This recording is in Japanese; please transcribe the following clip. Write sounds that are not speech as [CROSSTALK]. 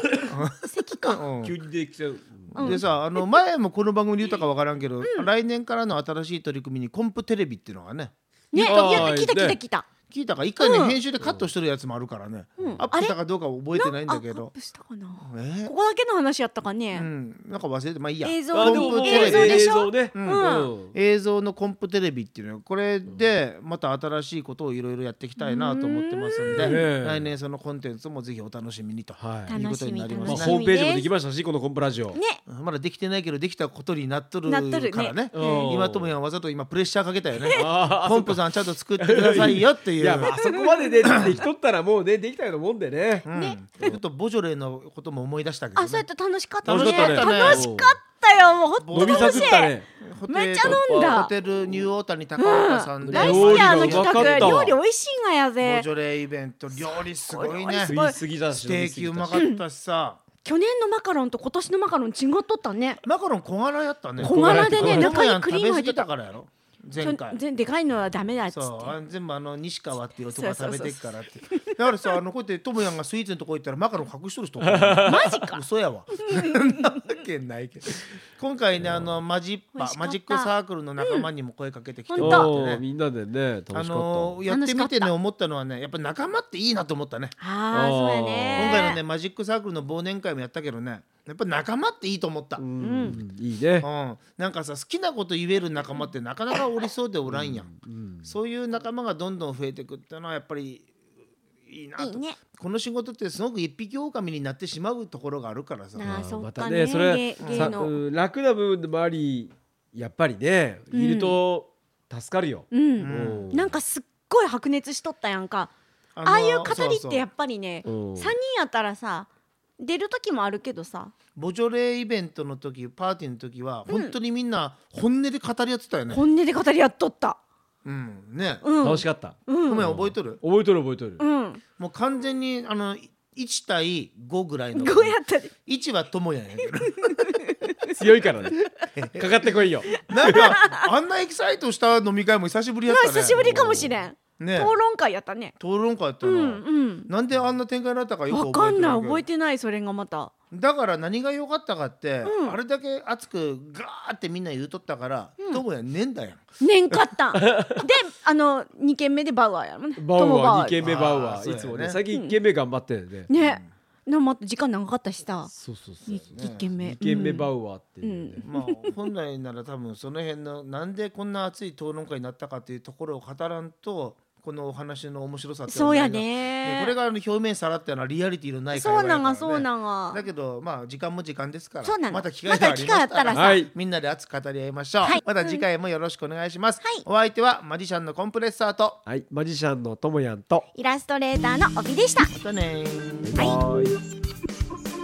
咳か、うん急にできちゃうでさあの前もこの番組で言ったかわからんけど、来年からの新しい取り組みにコンプテレビっていうのがねねあーいや来たね来た来た聞いたか一回ね、編集でカットしてるやつもあるからね、アップしたかどうかは覚えてないんだけあアッどプしたかなえーここだけの話やったかうね、ん、なんか忘れてまあいいや映像あのでもコンもうプテ映像レビでしょ映像ねううん映像のコンプテレビっていうのはこれでまた新しいことをいろいろやっていきたいなと思ってますんでうんねえ来年そのコンテンツもぜひお楽しみにと、はいい、う楽ことにしみな楽りしみまですまあねホームページもできましたしこのコンプラジオねまだできてないけどできたことになっとるなっとるねからねうん今ともやわざと今プレッシャーかけたよねあー [LAUGHS] コンプさんちゃんと作ってくださいよっていういやまああそこまででできとったらもうねできたようなもんでねうんちょっとボジョレーのことも思い出したけど、ね、あそうやって楽しかったね楽しかったね楽しかったよもうほん飲みとさ楽くしっいたねホテルめっちゃ飲んだホテルニューオータニ高岡さんで、大ボ好きやあの料理がうま企かった画料理美味しいがやぜジョレーイベント料理すごいね食いすぎだしステーキうまかったしさ、去年のマカロンと今年のマカロン違っとったねマカロン小柄やったね小柄で小ね柄中にクリー食べム入過ってぎたたからやろちょ前回全でかいのはダメだっつっそてうあ全部あの西川っていう男が食べてっからってだからさあのこうやってともやんがスイーツのとこ行ったらマカロン隠しとる人マジか嘘やわ [LAUGHS] なんだけないけど今回ねあのマジッ美パ味しかったマジックサークルの仲間にも声かけてきてうんも本らって当ね、うんみんなでね楽あしかっのやってみ楽してかっねた思ったのはねやっぱ仲間っていいなと思ったねああそうやね今回のねマジックサークルの忘年会もやったけどねやっぱ仲間っていいと思った、たうんいいねうん、なんかさ好きなこと言える仲間ってなかなかおりそうでおらんやん、そういう仲間がどんどん増えてくってのはやっぱりいいなといいねこの仕事ってすごく一匹狼になってしまうところがあるからさなあそまったかねねそれ芸芸さのうん楽な部分もありやっぱりねいると助かるよううんんなんかすっごい白熱しとったやんかあのああいう語りそっうてそやうっぱりねうん3人やったらさ出る時もあるけどさボジョレーイベントの時パーティーの時は本当にみんな本音で語り合ってたよね、本音で語り合っとったうん、ね、うん楽しかった覚ごめん覚えとるえとる覚えとるうんもう完全にあの1対5ぐらいのこうやったり1は友也やけど強 [LAUGHS] いからねかかってこいよなんかあんなエキサイトした飲み会も久しぶりやっまあたね。久しぶりかもしれんね討論会やったね討論会やったうな、んうんなんであんな展開になったかよくわ覚えかてんない覚えけてないそれがまたどだから何が良かったかって、うんあれだけ熱くガーってみんな言うとったから、ともやねえんだよ。年かったんであの二軒目でバウアーやもんねバウトモアー2ー軒目バウアあーそうやーいねつもね最近1軒目頑張ってるねねなまた時間長かったしさそうそうそう一軒目2軒目うんバウアーっていうねまあ本来なら多分その辺のなんでこんな熱い討論会になったかっていうところを語らんとこのお話の面白さっていうのそうはやねねこれがあの表面さらってのはリアリティのない会そ話うやからなねんがそうなんがだけどまあ時間も時間ですからそうなのまた機会またがあり機会まあっしたたらさ、らさはいみんなで熱く語り合いましょう、はいまた次回もよろしくお願いします、はいお相手はマジシャンのコンプレッサーとはいマジシャンのともやんとイラストレーターの帯でしたまたねーバ